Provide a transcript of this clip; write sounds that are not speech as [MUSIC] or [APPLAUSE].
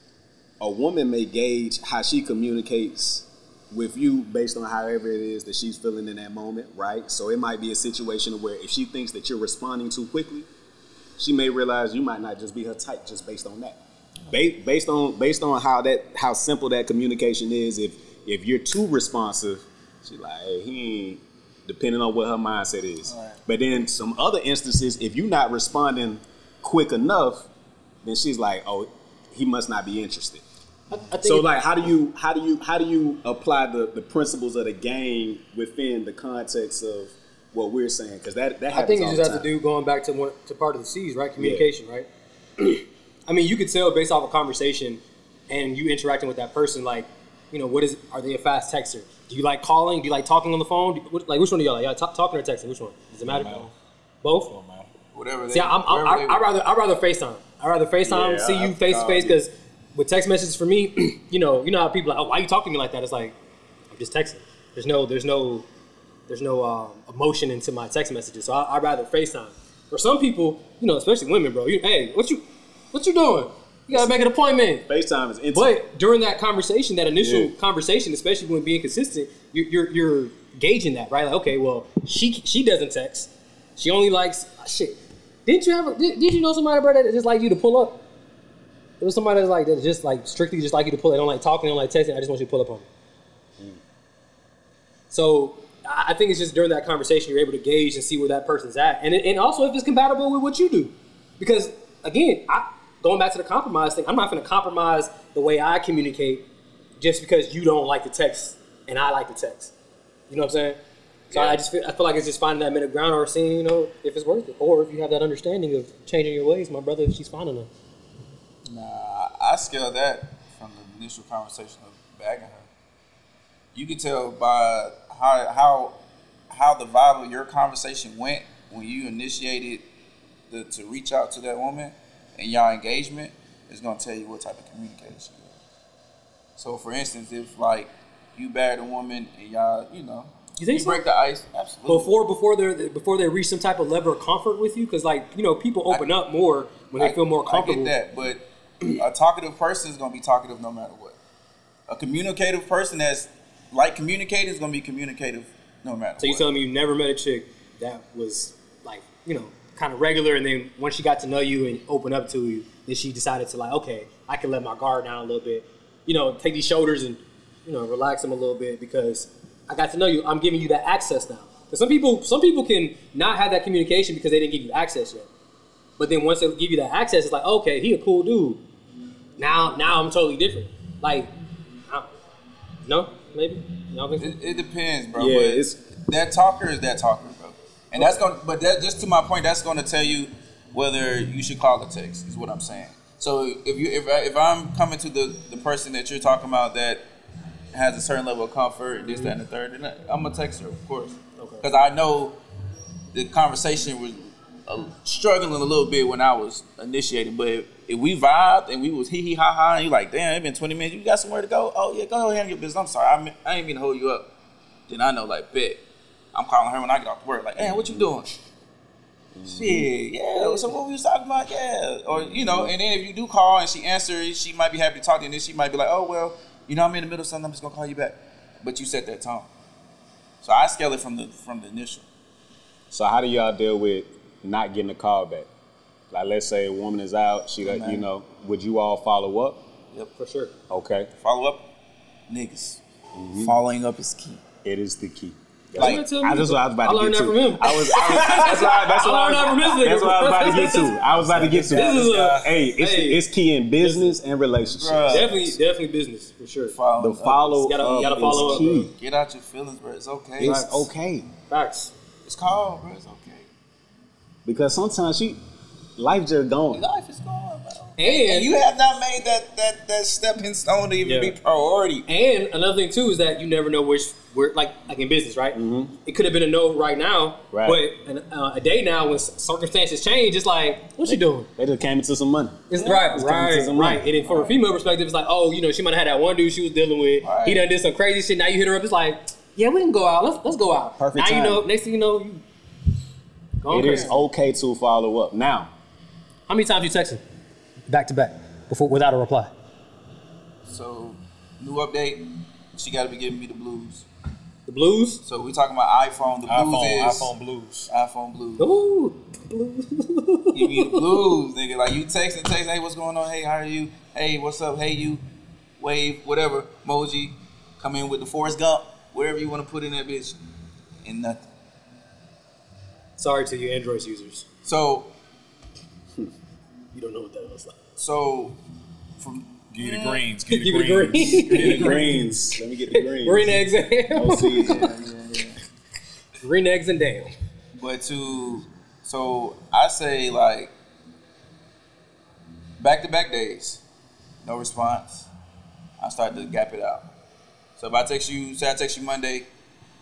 a woman may gauge how she communicates with you based on however it is that she's feeling in that moment, right? So it might be a situation where if she thinks that you're responding too quickly, she may realize you might not just be her type just based on that. Ba- Based on based on how that how simple that communication is, if if you're too responsive, she like hey, he ain't, depending on what her mindset is. Right. But then some other instances, if you're not responding quick enough, then she's like, oh, he must not be interested. I, I think So it- like how do you how do you how do you apply the, the principles of the game within the context of what we're saying? Because that that I happens think it all the just has time. to do going back to one, to part of the C's, right? Communication, right? [CLEARS THROAT] I mean, you could tell based off a conversation and you interacting with that person, like, you know, what is? Are they a fast texter? Do you like calling? Do you like talking on the phone? Do, what, like, which one do y'all like? Y'all talk, talking or texting? Which one? Does it matter? Both. Whatever. They, See, I'm, I'm, wherever I, they I rather I rather Facetime. I rather Facetime Yeah, see you I've face to called face you. because with text messages for me, [CLEARS THROAT] you know, you know how people are like, oh, why you talking to me like that? It's like I'm just texting. There's no there's no there's no um, emotion into my text messages. So I, I'd rather FaceTime. For some people, you know, especially women, bro, you hey, what you what you doing? You gotta make an appointment. FaceTime is intimate. But during that conversation, that initial Yeah. conversation, especially when being consistent, you're, you're you're gauging that, right? Like, okay, well, she she doesn't text. She only likes ah, shit. Didn't you ever? Did, did you know somebody, bro, that just like you to pull up? There was somebody that's like that just like strictly just like you to pull. They don't like talking. They don't like texting. I just want you to pull up on me. So I I think it's just during that conversation you're able to gauge and see where that person's at, and and also if it's compatible with what you do, because again, I, going back to the compromise thing, I'm not going to compromise the way I communicate just because you don't like the text and I like the text. You know what I'm saying? So I just feel, I feel like it's just finding that middle ground or seeing you know if it's worth it or if you have that understanding of changing your ways, my brother, if she's finding them. Nah, I scale that from the initial conversation of bagging her. You could tell by how how how the vibe of your conversation went when you initiated the to reach out to that woman and y'all engagement is gonna tell you what type of communication. is. So, for instance, if like you bag a woman and y'all, you know, You think so? break the ice, absolutely. before before they before they reach some type of level of comfort with you because like you know people open up more when they I- feel more comfortable. I get that, but a talkative person is going to be talkative no matter what. A communicative person that's like communicating is going to be communicative no matter So you what. telling me you never met a chick that was like you know kind of regular, and then once she got to know you and open up to you, then she decided to like okay, I can let my guard down a little bit, you know, take these shoulders and you know relax them a little bit because I got to know you. I'm giving you that access now. Because some people some people can not have that communication because they didn't give you access yet. But then once they give you that access, it's like okay, he a cool dude. Now now I'm totally different. Like, I, no, maybe. Y'all think so? It, it depends, bro. Yeah, but it's- that talker is that talker, bro. And that's going, to but that just to my point, that's going to tell you whether you should call the text. Is what I'm saying. So if you if I, if I'm coming to the the person that you're talking about that has a certain level of comfort, this, that, and the third, then I- I'm gonna text her, of course, Okay. because I know the conversation was uh, struggling a little bit when I was initiating. But if, if we vibed and we was hee hee ha ha, and you like, damn, it been 20 minutes. You got somewhere to go? Oh yeah, go ahead and get business. I'm sorry, I, mean, I ain't mean to hold you up. Then I know, like, bet I'm calling her when I get off work. Like, hey, what you doing? Mm-hmm. Shit, yeah. So what we was talking about, yeah. Or you know, and then if you do call and she answers, she might be happy to talk to you, and then she might be like, oh well, you know, I'm in the middle of something, I'm just gonna call you back. But you set that tone. So I scale it from the from the initial. So how do y'all deal with not getting a call back? Like, let's say a woman is out, she, got- you Man. know, would you all follow up? for sure. Okay, Follow up, niggas. Mm-hmm. Following up is key. it is the key. Like, That's what I just what I was about to learned get that to. from him. I was, I was that's [LAUGHS] why, that's I why learned that I from this was, nigga. that's what I was about to get to. I was about to get to. [LAUGHS] This is a- hey, it's, hey. it's key in business and relationships. Bruh. Definitely, definitely business for sure. Following The up. follow Gotta- up gotta follow is up, key. bro. Get out your feelings, bro. It's okay. It's okay Facts. It's called, bro. It's okay. because sometimes she life just going. Life is gone, bro. And And you have not made that that that stepping stone to even Yeah. be priority. And another thing too is that you never know which where like like in business, right? Mm-hmm. It could have been a no right now, Right. but an, uh, a day now when c- circumstances change, it's like what you doing? They just came into some money. It's right, It's coming to right, some right. money. And then from a female perspective, it's like oh, you know, she might have had that one dude she was dealing with. Right. He done did some crazy shit. Now you hit her up, it's like yeah, we can go out. Let's let's go out. Perfect Now you know. timing. Next thing you know, you. Go It is crazy. okay to follow up. Now, How many times you texted back to back before without a reply? So, new update. She got to be giving me the blues. The blues. So we talking about iPhone. The blues iPhone, is iPhone blues. iPhone blues. Ooh, blues. Give me the blues, nigga. Like you text and text. Hey, what's going on? Hey, how are you? Hey, what's up? Hey, you. Wave, whatever. Moji, come in with the Forrest Gump, whatever you want to put in that bitch, and nothing. Sorry to you, Android users. So, You don't know what that looks like. so from Give you the greens. [LAUGHS] Give Give you it the greens. a green. greens. Let me get the greens. [LAUGHS] Green eggs and Oh, see, Green eggs and damn. But to so I say like back to back days, no response. I start to gap it out. So if I text you, say I text you Monday,